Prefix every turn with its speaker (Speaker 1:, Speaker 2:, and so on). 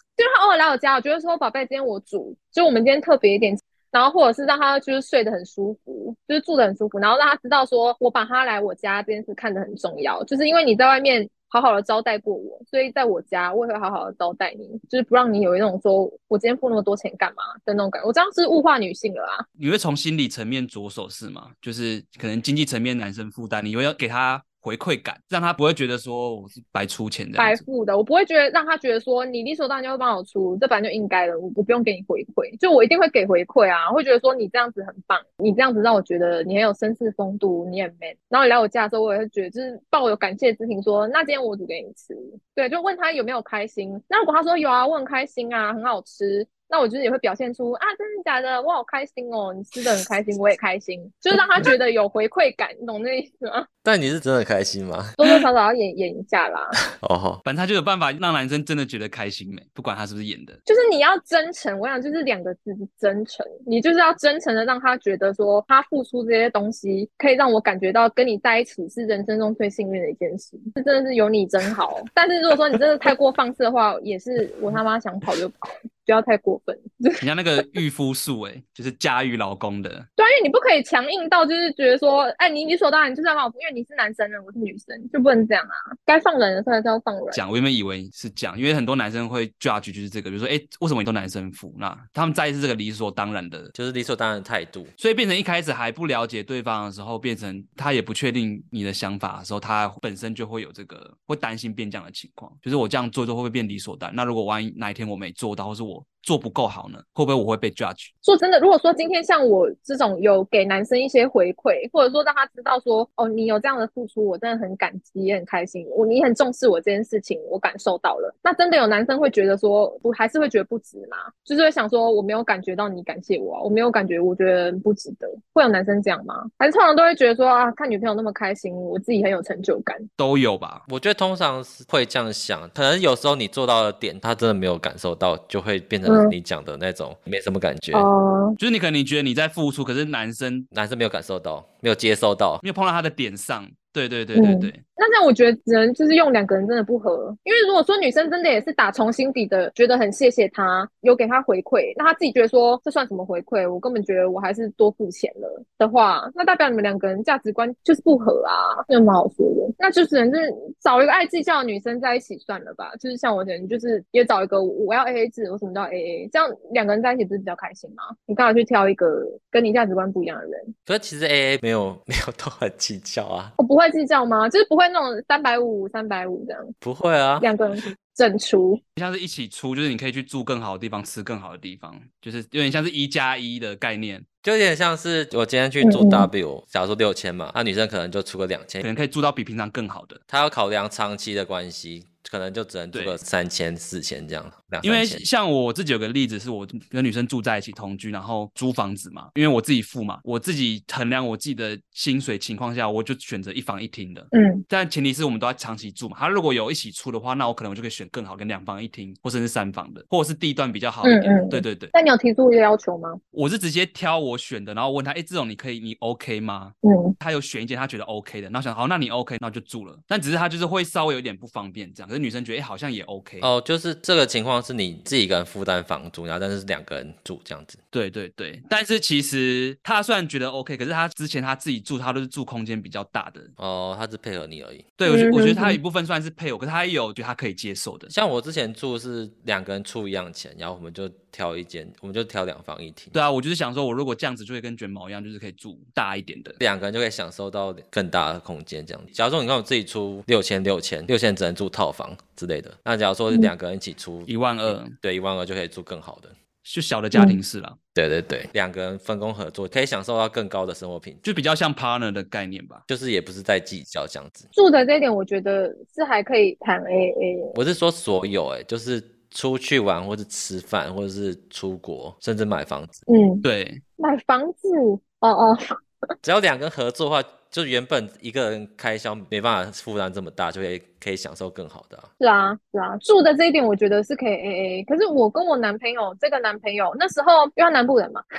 Speaker 1: 就是他偶尔来我家，我就会说宝贝，今天我煮，就我们今天特别一点，然后或者是让他就是睡得很舒服，就是住得很舒服，然后让他知道说我把他来我家这件事看得很重要，就是因为你在外面好好的招待过我，所以在我家我也会好好的招待你，就是不让你有一种说我今天付那么多钱干嘛的那种感觉。我这样是物化女性了啊，
Speaker 2: 你会从心理层面着手是吗？就是可能经济层面男生负担，你会要给他回馈感，让他不会觉得说我是白出钱这
Speaker 1: 白
Speaker 2: 样子。
Speaker 1: 付的，我不会觉得让他觉得说你理所当然就会帮我出，这本来就应该的，我我不用给你回馈，就我一定会给回馈啊，会觉得说你这样子很棒，你这样子让我觉得你很有绅士风度，你很 man。然后你来我家的时候，我也会觉得就是抱有感谢之情说，那今天我煮给你吃，对，就问他有没有开心。那如果他说有啊，我很开心啊，很好吃。那我就是也会表现出啊，真的假的？我好开心哦，你吃的很开心，我也开心，就是让他觉得有回馈感，你懂那意思吗？
Speaker 3: 但你是真的开心吗？
Speaker 1: 多多少少要演演一下啦。
Speaker 3: 哦，
Speaker 2: 反正他就有办法让男生真的觉得开心没，不管他是不是演的。
Speaker 1: 就是你要真诚，我想就是两个字，真诚。你就是要真诚的让他觉得说，他付出这些东西，可以让我感觉到跟你在一起是人生中最幸运的一件事，是真的是有你真好。哦但是如果说你真的太过放肆的话，也是我他妈想跑就跑，不要太过分。
Speaker 2: 你像那个御夫术，哎，就是驾驭老公的，
Speaker 1: 对啊，因为你不可以强硬到就是觉得说，哎，你理所当然就是要帮我付，因为你是男生啊了，我是女生，就不能这样啊。该放人的时候还是要放人。啊
Speaker 2: 讲我原本以为是讲，因为很多男生会 judge 就是这个，就说，哎、为什么你都男生付？那他们在意是这个理所当然的
Speaker 3: 就是理所当然的态度。
Speaker 2: 所以变成一开始还不了解对方的时候，变成他也不确定你的想法的时候，他本身就会有这个会担心变这样的情况，就是我这样做做会不会变理所当然？那如果万一哪一天我没做到，或是我做不够好呢？会不会我会被 judge？
Speaker 1: 说真的，如果说今天像我这种有给男生一些回馈，或者说让他知道说，哦，你有这样的付出，我真的很感激，也很开心，我你很重视我这件事情，我感受到了。那真的有男生会觉得说，不还是会觉得不值吗？就是会想说，我没有感觉到你感谢我、啊，我没有感觉，我觉得不值得。会有男生这样吗？还是通常都会觉得说，啊，看女朋友那么开心，我自己很有成就感。
Speaker 2: 都有吧？
Speaker 3: 我觉得通常是会这样想，可能有时候你做到的点，他真的没有感受到，就会变成
Speaker 1: 嗯
Speaker 3: 你讲的那种、没什么感觉，
Speaker 1: 哦、
Speaker 2: 就是你可能你觉得你在付出，可是男生
Speaker 3: 男生没有感受到，没有接收到。
Speaker 2: 没有碰到他的点上。对对对对
Speaker 1: 嗯
Speaker 2: 对，
Speaker 1: 那这样我觉得只能就是用两个人真的不合，因为如果说女生真的也是打从心底的觉得很谢谢他，有给他回馈，那他自己觉得说这算什么回馈？我根本觉得我还是多付钱了的话，那代表你们两个人价值观就是不合啊，有什么好说的？那就只能是找一个爱计较的女生在一起算了吧。就是像我可能就是也找一个我要 A A 制，我什么都要 A A，这样两个人在一起不是比较开心吗？你干嘛去挑一个跟你价值观不一样的人？
Speaker 3: 可是其实 A A 没有 没有都很计较啊，
Speaker 1: 我不会计较吗？就是不会那种三百五三百五这样。
Speaker 3: 不会啊，
Speaker 1: 两个人整除。
Speaker 2: 像是一起出，就是你可以去住更好的地方，吃更好的地方，就是有点像是一加一的概念，
Speaker 3: 就有点像是我今天去住
Speaker 1: 嗯嗯
Speaker 3: W，假如说六千嘛，那、女生可能就出个两
Speaker 2: 可
Speaker 3: 千，
Speaker 2: 能可以住到比平常更好的。
Speaker 3: 她要考量长期的关系，可能就只能做
Speaker 2: 对
Speaker 3: 个三千、四千这样，两
Speaker 2: 因为
Speaker 3: 三千
Speaker 2: 像我自己有个例子，是我跟女生住在一起同居，然后租房子嘛，因为我自己付嘛，我自己衡量我自己的薪水情况下，我就选择一房一厅的。
Speaker 1: 嗯，
Speaker 2: 但前提是我们都要长期住嘛。他如果有一起住的话，那我可能我就可以选更好，跟两房一厅，或甚至三房的，或者是地段比较好一点的。
Speaker 1: 嗯嗯嗯
Speaker 2: 对对对，
Speaker 1: 那你有提出一个要求吗？
Speaker 2: 我是直接挑我选的，然后问他，哎，这种你可以，你 OK 吗？
Speaker 1: 嗯，
Speaker 2: 他有选一间他觉得 OK 的，然后想好，那你 OK，那就住了。但只是他就是会稍微有点不方便这样，可是女生觉得哎、诶好像也 OK。
Speaker 3: 哦，就是这个情况是你自己一个人负担房租，然后但是是两个人住这样子。
Speaker 2: 对对对，但是其实他虽然觉得 OK，可是他之前他自己住，他都是住空间比较大的。
Speaker 3: 哦，他是配合你而已。
Speaker 2: 对我觉得我觉得
Speaker 1: 嗯
Speaker 2: 他
Speaker 1: 嗯嗯
Speaker 2: 有一部分算是配偶，可是他也有觉得他可以接受的。
Speaker 3: 像我之前住是两个人出一样钱，然后我们就挑一间，我们就挑两房一厅，
Speaker 2: 对啊，我就是想说，我如果这样子就会跟卷毛一样，就是可以住大一点的。
Speaker 3: 两个人就可以享受到更大的空间这样。假如说你看我自己出六千、六千、六千只能住套房之类的，那假如
Speaker 1: 嗯
Speaker 3: 说两个人一起出
Speaker 2: 一万二，
Speaker 3: 对一万二就可以住更好的。
Speaker 2: 就小的家庭式啦，
Speaker 3: 对对对，两个人分工合作，可以享受到更高的生活品质，
Speaker 2: 就比较像 partner 的概念吧。
Speaker 3: 就是也不是在计较这样子。
Speaker 1: 住的这一点我觉得是还可以谈 AA。
Speaker 3: 我是说所有、欸，就是出去玩或者吃饭，或者是出国，甚至买房子，
Speaker 1: 嗯，
Speaker 2: 对，
Speaker 1: 买房子，哦哦，
Speaker 3: 只要两个人合作的话，就原本一个人开销没办法负担这么大，就可以可以享受更好的啊、
Speaker 1: 是啊，是啊，住的这一点我觉得是可以 AA。可是我跟我男朋友这个男朋友那时候，因为他南部人嘛，